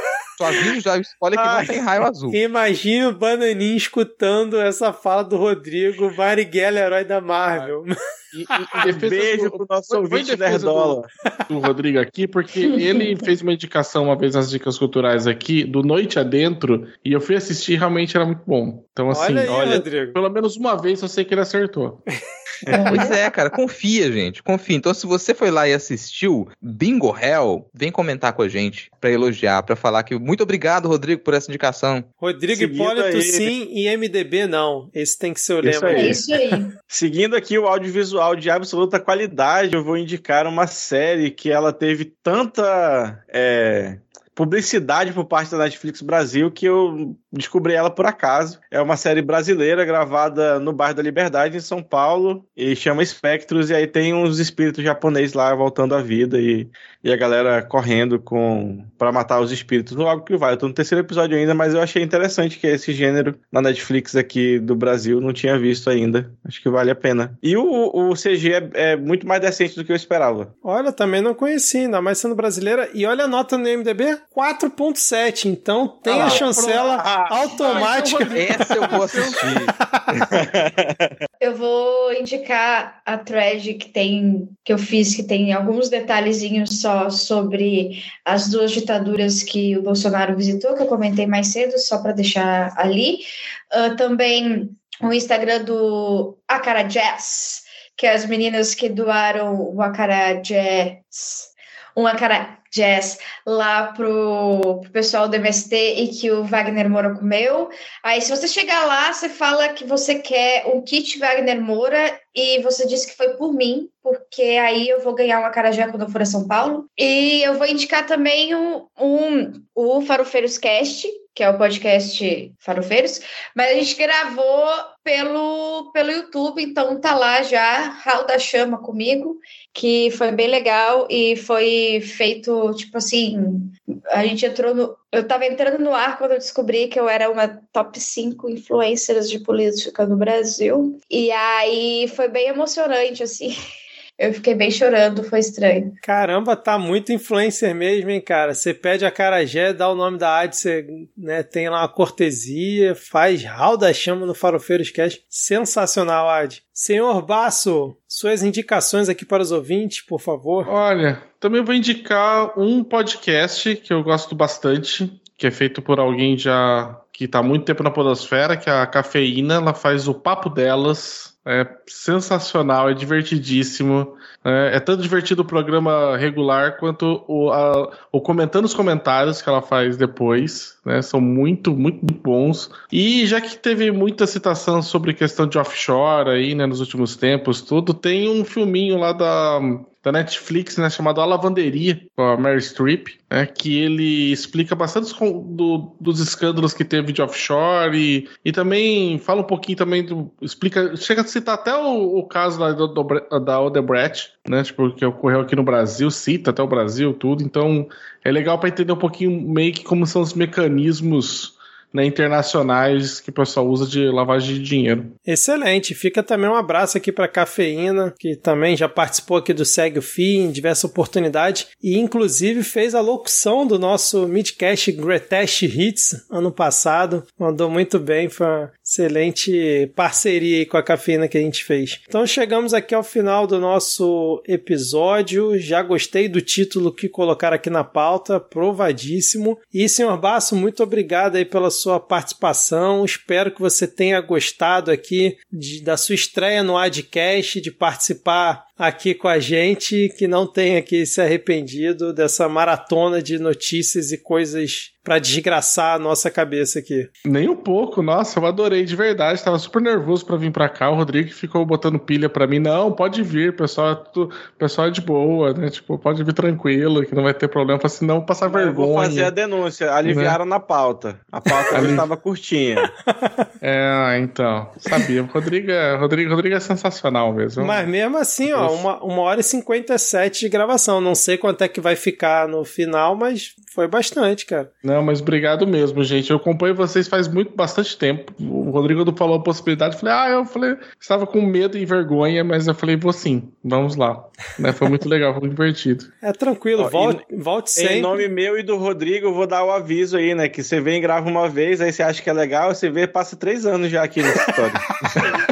Só aviso já, spoiler que não tem raio azul. Imagina o Bananinha escutando essa fala do Rodrigo, Marighella, herói da Marvel. E, e, Beijo do- pro nosso ouvinte defesa do- Nerdola. do Rodrigo aqui, porque ele fez uma indicação uma vez nas dicas culturais aqui, do Noite Adentro, e eu fui assistir e realmente era muito bom. Então, assim, olha aí, olha, Rodrigo. pelo menos uma vez eu sei que ele acertou. Pois é, cara, confia, gente, confia. Então, se você foi lá e assistiu Bingo Hell, vem comentar com a gente pra elogiar, pra falar que muito obrigado, Rodrigo, por essa indicação. Rodrigo Seguindo Hipólito aí. sim e MDB não. Esse tem que ser o Isso lema. aí. É isso aí. Seguindo aqui o audiovisual de absoluta qualidade, eu vou indicar uma série que ela teve tanta é, publicidade por parte da Netflix Brasil que eu descobri ela por acaso. É uma série brasileira gravada no bairro da Liberdade, em São Paulo, e chama Espectros, e aí tem uns espíritos japoneses lá voltando à vida e, e a galera correndo com para matar os espíritos. Logo que vai, eu tô no terceiro episódio ainda, mas eu achei interessante que esse gênero na Netflix aqui do Brasil não tinha visto ainda. Acho que vale a pena. E o, o CG é, é muito mais decente do que eu esperava. Olha, também não conheci, ainda mais sendo brasileira. E olha a nota no MDB, 4.7. Então tem Ah a chancela pronto. automática. Essa eu vou assistir. Eu vou indicar a thread que tem que eu fiz, que tem alguns detalhezinhos só sobre as duas ditaduras que o Bolsonaro visitou, que eu comentei mais cedo, só para deixar ali. Ah, também o Instagram do Acara Jazz, que é as meninas que doaram o Acara Jazz, um Acara Jazz lá pro, pro pessoal do MST e que o Wagner Moura comeu. Aí, se você chegar lá, você fala que você quer um kit Wagner Moura e você disse que foi por mim, porque aí eu vou ganhar uma carajé quando eu for a São Paulo. E eu vou indicar também um, um, o Farofeiros Cast, que é o podcast Farofeiros, mas a gente gravou pelo, pelo YouTube, então tá lá já, Raul da Chama comigo, que foi bem legal e foi feito, tipo assim, a gente entrou no. Eu tava entrando no ar quando eu descobri que eu era uma top 5 influencers de política no Brasil. E aí foi bem emocionante, assim. Eu fiquei bem chorando, foi estranho. Caramba, tá muito influencer mesmo, hein, cara? Você pede a Carajé, dá o nome da arte, você né, tem lá uma cortesia, faz rau da chama no Farofeiros Cast. Sensacional, Ad. Senhor Basso, suas indicações aqui para os ouvintes, por favor. Olha, também vou indicar um podcast que eu gosto bastante, que é feito por alguém já que está muito tempo na podosfera, que a Cafeína, ela faz o Papo Delas. É sensacional, é divertidíssimo. É, é tanto divertido o programa regular quanto o, a- o comentando os comentários que ela faz depois. Né, são muito, muito bons. E já que teve muita citação sobre questão de offshore aí, né, nos últimos tempos, tudo, tem um filminho lá da, da Netflix, né, chamado A Lavanderia, com a Mary Streep, né, que ele explica bastante do- dos escândalos que teve de offshore e, e também fala um pouquinho também do. explica Chega a citar até o, o caso da, do- da Odebrecht, né, tipo, que ocorreu aqui no Brasil, cita até o Brasil, tudo. Então é legal para entender um pouquinho meio que como são os mecanismos né, internacionais que o pessoal usa de lavagem de dinheiro. Excelente. Fica também um abraço aqui para Cafeína, que também já participou aqui do Segue o Fim em diversas oportunidades e inclusive fez a locução do nosso Midcast Greatest Hits ano passado. Mandou muito bem, foi uma excelente parceria aí com a Cafeína que a gente fez. Então chegamos aqui ao final do nosso episódio. Já gostei do título que colocaram aqui na pauta, provadíssimo. E senhor Basso, muito obrigado aí pela sua participação. Espero que você tenha gostado aqui de, da sua estreia no Adcast, de participar aqui com a gente, que não tenha aqui se arrependido dessa maratona de notícias e coisas para desgraçar a nossa cabeça aqui. Nem um pouco, nossa, eu adorei de verdade. Tava super nervoso para vir para cá. O Rodrigo ficou botando pilha para mim. Não, pode vir, pessoal, é tudo, pessoal é de boa, né? Tipo, pode vir tranquilo, que não vai ter problema. Assim, não, passar vergonha. Eu vou fazer a denúncia. Aliviaram né? na pauta. A pauta Ali... estava curtinha. é, então, sabia. O Rodrigo é, Rodrigo, Rodrigo é sensacional mesmo. Mas mesmo assim, ó, uma, uma hora e 57 de gravação. Não sei quanto é que vai ficar no final, mas foi bastante, cara. Não, mas obrigado mesmo, gente. Eu acompanho vocês faz muito, bastante tempo. O Rodrigo falou a possibilidade, eu falei, ah, eu falei, estava com medo e vergonha, mas eu falei, vou sim, vamos lá. Né, foi muito legal, foi muito divertido. É tranquilo, Ó, volte, em, volte sempre. Em nome meu e do Rodrigo, eu vou dar o aviso aí, né? Que você vem e grava uma vez, aí você acha que é legal, você vê, passa três anos já aqui no escritório.